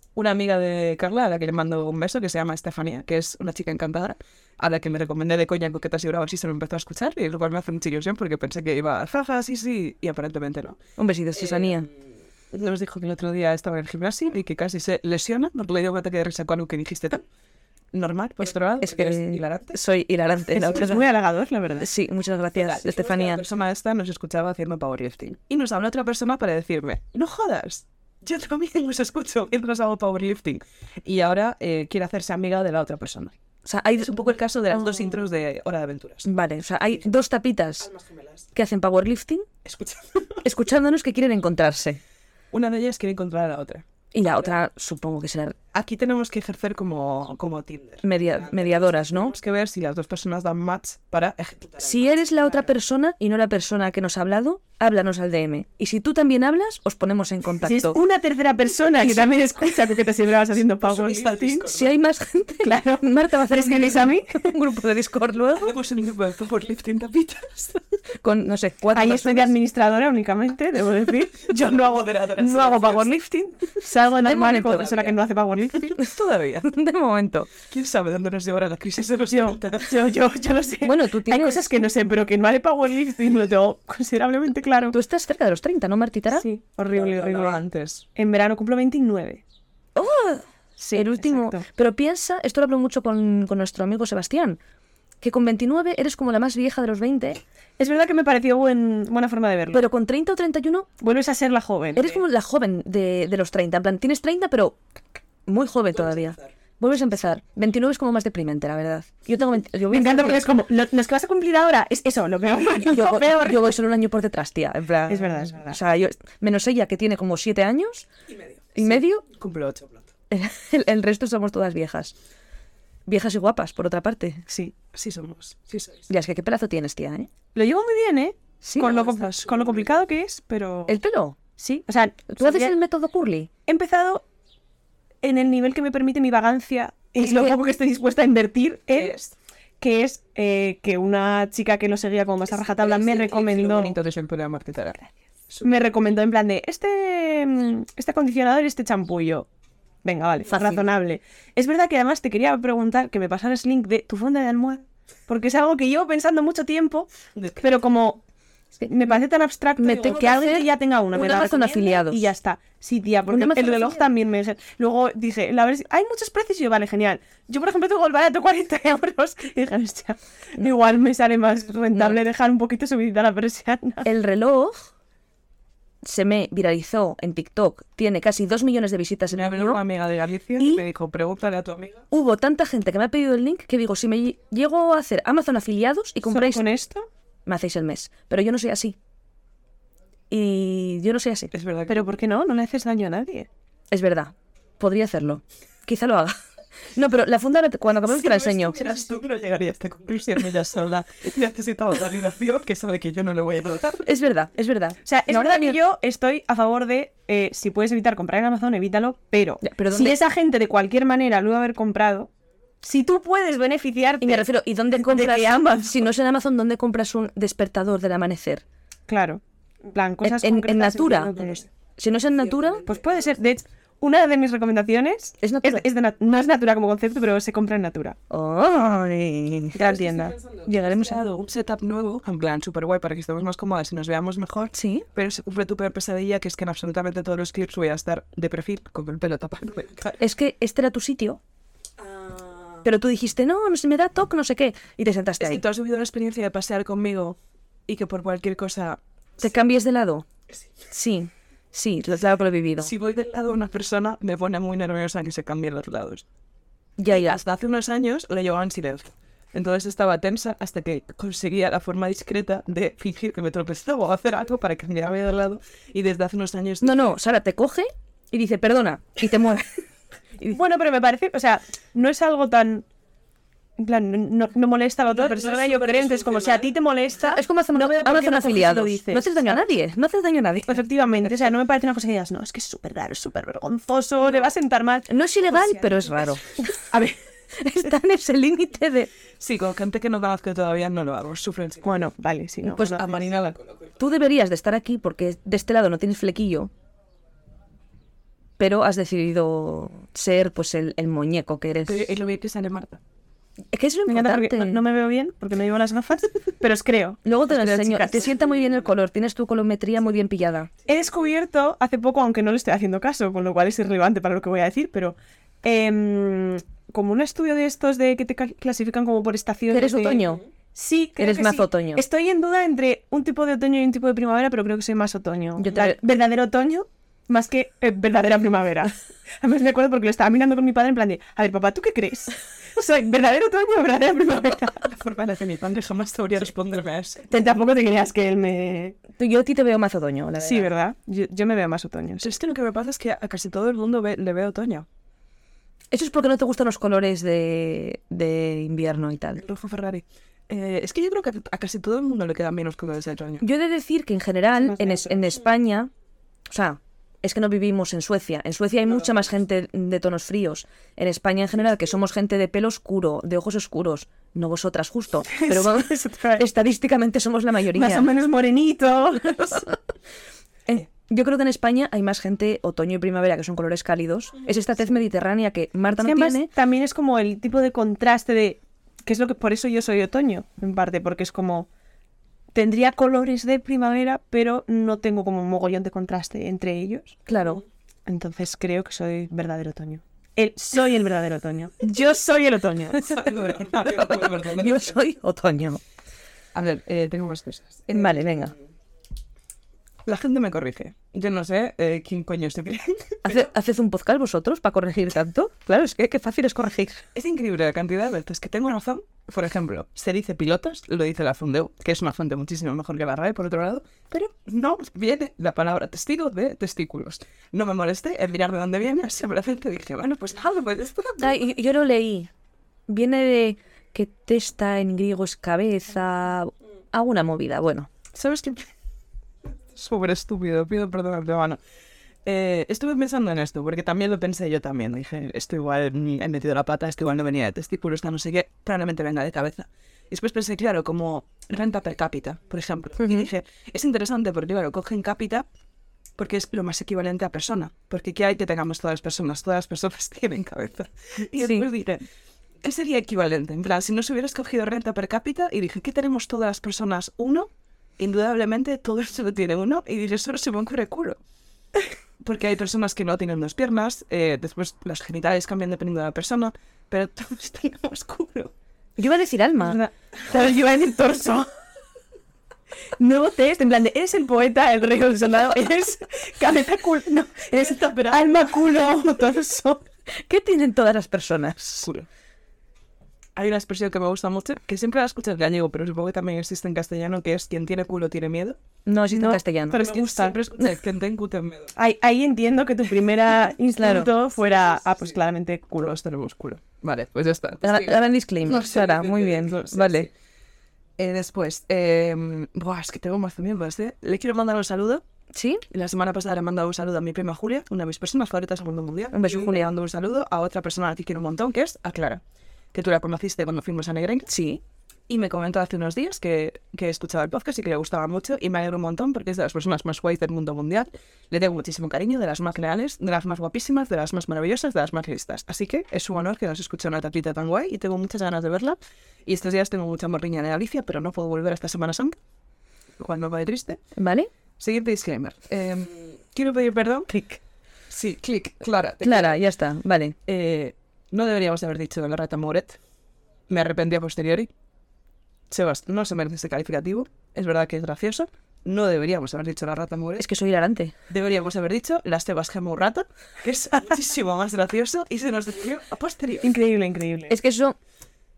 una amiga de Carla, a la que le mando un beso, que se llama Estefanía, que es una chica encantadora, a la que me recomendé de coña en Coquetas y Bravas y se lo empezó a escuchar, y lo cual me hace mucha ilusión porque pensé que iba, jaja, sí, sí, y aparentemente no. Un besito, Susanía. Nos dijo que el otro día estaba en el gimnasio y que casi se lesiona. No le dio un ataque de risa con algo que dijiste tan normal, por otro lado. Es porque eres que hilarante. soy hilarante. la Es verdad. muy halagador, la verdad. Sí, muchas gracias, La Estefanía. persona esta nos escuchaba haciendo powerlifting. Y nos habló otra persona para decirme, no jodas, yo también os escucho mientras hago powerlifting. Y ahora eh, quiere hacerse amiga de la otra persona. O sea, hay Es un poco el caso de las dos intros de Hora de Aventuras. Vale, o sea, hay dos tapitas que hacen powerlifting Escucha. escuchándonos que quieren encontrarse. Una de ellas quiere encontrar a la otra. Y la otra, supongo que será Aquí tenemos que ejercer como, como Tinder. media- mediadoras, ¿no? Tenemos que ver si las dos personas dan match para ejecutar. el Si eres la otra persona y no la persona que nos ha hablado, háblanos al DM. Y si tú también hablas, os ponemos en Si es contacto. una tercera persona que también escucha que te sembrabas haciendo pago listas, Si hay más gente, claro. Marta va a hacer ¿Tres que a mí? un grupo de Discord luego Hacemos un grupo de powerlifting tapitas. con, no sé, cuatro. Ahí personas. estoy de administradora únicamente, debo decir. Yo no hago moderadora. No hago powerlifting. Salgo normal momento, como persona que no hace powerlifting. Todavía. De momento. ¿Quién sabe dónde nos llevará la crisis de los Yo, yo, yo, yo lo sé. Bueno, tú tienes- Hay cosas que no sé, pero que no hace powerlifting lo tengo considerablemente claro. Tú estás cerca de los 30, ¿no, Martitara? Sí, horrible, horrible. antes. En verano cumplo 29. el último. exacto. Pero piensa, esto lo hablo mucho con, con nuestro amigo Sebastián, que con 29 eres como la más vieja de los 20, Es verdad que me pareció buen- buena forma de verlo. pero con 30 o 31 Vuelves a ser la joven. eres como la joven de, de los 30. En plan, tienes 30, pero muy joven todavía. Vuelves a empezar. 29 es como más deprimente, la verdad. Yo tengo 20 yo voy Me a- encanta porque es como, lo, los que vas a cumplir ahora es eso, lo peor. Yo, lo voy- peor. yo voy solo un año por detrás, tía. En plan, Es verdad, es verdad. O sea, yo, menos ella, que tiene como 7 años Y medio. y medio, Cumple ocho pronto. el, el resto somos todas viejas. Viejas y guapas, por otra parte. Sí. Sí somos, sí sois. Ya, es que qué pelazo tienes, tía, ¿eh? Lo llevo muy bien, ¿eh? Sí, con, no, lo, com- está con lo súper complicado que es, pero... ¿El pelo? Oh. Sí, o sea, ¿Tú haces ya el método curly? he empezado en el nivel que me permite mi vagancia y Es lo que- poco que estoy dispuesta a invertir en, Es- que es eh, que una chica que lo seguía como más a rajatabla me recomendó... de siempre la marquetera. me recomendó en plan de este, mm, este acondicionador y este champú. Y yo, venga, vale, Fácil. razonable. Es verdad que además te quería preguntar que me pasaras link de tu fonda de almohada, porque es algo que llevo pensando mucho tiempo, pero como me parece tan abstracto Me digo, tengo que que alguien hacer ya tenga una, me un la Amazon recomiende afiliados. y ya está. Sí, tía, porque Amazon el reloj afiliados. también me... Luego dije, la verdad, es- hay muchos precios y yo, vale, genial. Yo, por ejemplo, tengo el barato 40 euros. Y dije, hostia, igual me sale más rentable dejar un poquito subida la persiana. El reloj se me viralizó en TikTok. Tiene casi 2 millones de visitas en Me el habló una vídeo. amiga de Galicia Y- y me dijo, pregúntale a tu amiga. Hubo tanta gente que me ha pedido el link que digo, si me ll- llego a hacer Amazon afiliados y compráis, ¿Con esto? me hacéis el mes. Pero yo no soy así. Y yo no soy así. Es verdad que... Pero ¿por qué no? No le haces daño a nadie. Es verdad. Podría hacerlo. Quizá lo haga. No, pero la funda, ahora te- cuando acabemos Si te la no enseño. estuvieras tú, no llegaría a esta conclusión ella sola. Necesitaba validación que sabe que yo no le voy a dar. Es verdad, es verdad. O sea, es No, verdad Daniel. que yo estoy a favor de eh, si puedes evitar comprar en Amazon, evítalo, pero, Ya, pero si ¿dónde- esa gente de cualquier manera lo iba a haber comprado, si tú puedes beneficiarte. Y me refiero, ¿y dónde compras? que Amazon. Si no es en Amazon, ¿dónde compras un despertador del amanecer? Claro. En plan, cosas en, en concretas, Natura. entiendo que- Si no es en Natura, Pues puede ser. De hecho, una de mis recomendaciones Es Natura. de nat- no es Natura como concepto, pero se compra en Natura. ¡Ay! Gran Pues tienda. llegaremos a... creado un setup nuevo, en plan súper guay, para que estemos más cómodas y nos veamos mejor. Sí. Pero se cumple tu peor pesadilla, que es que en absolutamente todos los clips voy a estar de perfil con el pelo tapado. Es que este era tu sitio. Ah. Pero tú dijiste, no, no se me da toque, no sé qué. Y te sentaste Es que ahí. tú has vivido la experiencia de pasear conmigo y que por cualquier cosa, ¿Te cambies de lado? Sí. Sí, lo- claro que lo he vivido. si voy del lado de una persona, me pone muy nerviosa que se cambien los lados. Ya, ya. Hasta hace unos años le llevaba en silencio. Entonces estaba tensa hasta que conseguía la forma discreta de fingir que me tropezaba o hacer algo para cambiarme de lado. Y desde hace unos años... No, no, Sara te coge y dice, perdona, y te mueve. Bueno, pero me parece, o sea, no es algo tan. En plan, no- no, no molesta a la otra No- no es persona, yo creo. Entonces, como si a ti te molesta. Es como hacemos no veo por qué Amazon no coges y lo afiliados. dices. No haces daño a nadie. No haces daño a nadie. Efectivamente, o sea, no me parece una cosa que digas, no, es que es súper raro, es súper vergonzoso, le va a sentar mal. No es ilegal, pero es raro. A ver, Está en ese límite de... Sí, con gente que no conozco todavía no lo hago, sufren. bueno, vale, sí, no. Pues no. a Marina la coloco. Tú deberías de estar aquí porque de este lado no tienes flequillo, pero has decidido ser pues el, el muñeco que eres. Pero es lo bien que sale Marta. Es que es lo me encanta importante. porque no, no me veo bien porque no llevo las gafas, pero os creo. Luego te lo Espera, enseño. chicas. Te sienta muy bien el color. Tienes tu colometría muy bien pillada. He descubierto hace poco, aunque no le estoy haciendo caso, con lo cual es irrelevante para lo que voy a decir, pero em, como un estudio de estos de que te ca- clasifican como por estaciones. ¿Eres de- otoño? Sí, creo Eres que más sí. otoño. Estoy en duda entre un tipo de otoño y un tipo de primavera, pero creo que soy más otoño. Yo En plan, también. Verdadero otoño más que eh, verdadera primavera. Además me acuerdo porque lo estaba mirando con mi padre en plan de, a ver papá, ¿tú qué crees? ¿Soy verdadero otoño o verdadera primavera? La forma en la que mi padre jamás sabría responderme a eso. Te- Tampoco te creas que él me... Tú- Yo a ti te veo más otoño, la Sí, verdad. ¿verdad? Yo, yo me veo más otoño. O sea, Pues es que lo que me pasa es que a casi todo el mundo ve- le veo otoño. Eso es porque no te gustan los colores de, de invierno y tal. El rojo Ferrari. Eh, es que yo creo que a casi todo el mundo le quedan menos colores de otoño. Yo he de decir que en general, en, es- en España, o sea, es que no vivimos en Suecia. En Suecia hay mucha más gente de tonos fríos. En España, en general, que somos gente de pelo oscuro, de ojos oscuros. No vosotras, justo. Pero vamos, Eso otra vez. estadísticamente somos la mayoría. Más o menos morenito. Eh, Yo creo que en España hay más gente otoño y primavera, que son colores cálidos. Es esta tez mediterránea que Marta Es que no además, tiene. También es como el tipo de contraste de. que es lo que. Por eso yo soy otoño, en parte, porque es como. Tendría colores de primavera, pero no tengo como un mogollón de contraste entre ellos. Claro. Entonces creo que soy verdadero otoño. El, soy el verdadero otoño. Yo soy el otoño. Yo soy otoño. A ver, eh, tengo más cosas. Eh, Vale, venga. La gente me corrige. Yo no sé eh, quién coño se cree. ¿Hace- ¿Haced un podcast vosotros para corregir tanto? Claro, es que qué fácil es corregir. Es increíble la cantidad de veces que tengo razón. Por ejemplo, se dice pilotos, lo dice la Fundeu, que es una fuente muchísimo mejor que la RAE, por otro lado, pero no viene la palabra testigo de testículos. No me molesté en mirar de dónde viene, simplemente dije, bueno, pues nada, pues esto Ay, Ah, yo lo leí. Viene de que testa en griego es cabeza. Hago una movida, bueno. ¿Sabes qué? Súper estúpido, pido perdón de antemano. Eh, estuve pensando en esto, porque también lo pensé yo también. Dije, esto igual mm, he metido la pata, esto igual no venía de testículos, esta no sé qué, probablemente venga de cabeza. Y después pensé, claro, como renta per cápita, por ejemplo. Y dije, es interesante porque, claro, cogen cápita porque es lo más equivalente a persona. Porque ¿qué hay que tengamos todas las personas? Todas las personas tienen cabeza. Y Sí. después dije, ¿qué sería equivalente? En plan, si no se hubiera escogido renta per cápita y dije, ¿qué tenemos todas las personas? Uno, indudablemente todo esto lo tiene uno y dije, solo se me ocurre culo. Porque hay personas que no tienen dos piernas, eh, después las genitales cambian dependiendo de la persona, pero todos tenemos culo. Yo iba a decir alma. Ah, Claro, yo iba en el torso. Nuevo test, en plan de, eres el poeta, el rey del soldado, eres cabeza culo, no, eres alma culo, torso. ¿Qué tienen todas las personas? Culo. Hay una expresión que me gusta mucho, que siempre la escucho en gallego, pero supongo que también existe en castellano, que es quien tiene culo tiene miedo. No, existe en castellano. Pero es que siempre escuché quien tiene culo tiene miedo. Ahí, ahí entiendo que tu primera instinto fuera, ah, pues claramente culo. Todos tenemos culo. Vale, pues ya está. Gran, Sí. gran disclaimer, No sé, Sara, sí, muy sí, bien. no sé, vale. Eh, después, eh, buah, es que tengo más miembros, ¿eh? Le quiero mandar un saludo. ¿Sí? La semana pasada le he mandado un saludo a mi prima Julia, una de mis personas favoritas del mundo mundial. Un beso, Y Julia. Le mando un saludo a otra persona que quiero un montón, que es a Clara, que tú la conociste cuando fuimos a Negren. Sí. Y me comentó hace unos días que, que escuchaba el podcast y que le gustaba mucho. Y me alegro un montón porque es de las personas más guays del mundo mundial. Le tengo muchísimo cariño, de las más reales, de las más guapísimas, de las más maravillosas, de las más listas. Así que es un honor que nos escuche una tatlita tan guay y tengo muchas ganas de verla. Y estos días tengo mucha morriña en Galicia, pero no puedo volver esta Semana Santa, lo cual me pone triste. ¿Vale? Siguiente disclaimer. Eh, quiero pedir perdón. Clic. Sí, clic, Clara. te- Clara, ya está. Vale. Eh, no deberíamos haber dicho la rata Moret. Me arrepentí a posteriori. Sebas, no se merece este calificativo. Es verdad que es gracioso. No deberíamos haber dicho la rata Moret. Es que soy hilarante. Deberíamos haber dicho la Sebas Gemo Rata, que es muchísimo más gracioso y se nos decidió a posteriori. Increíble, increíble. Es que eso.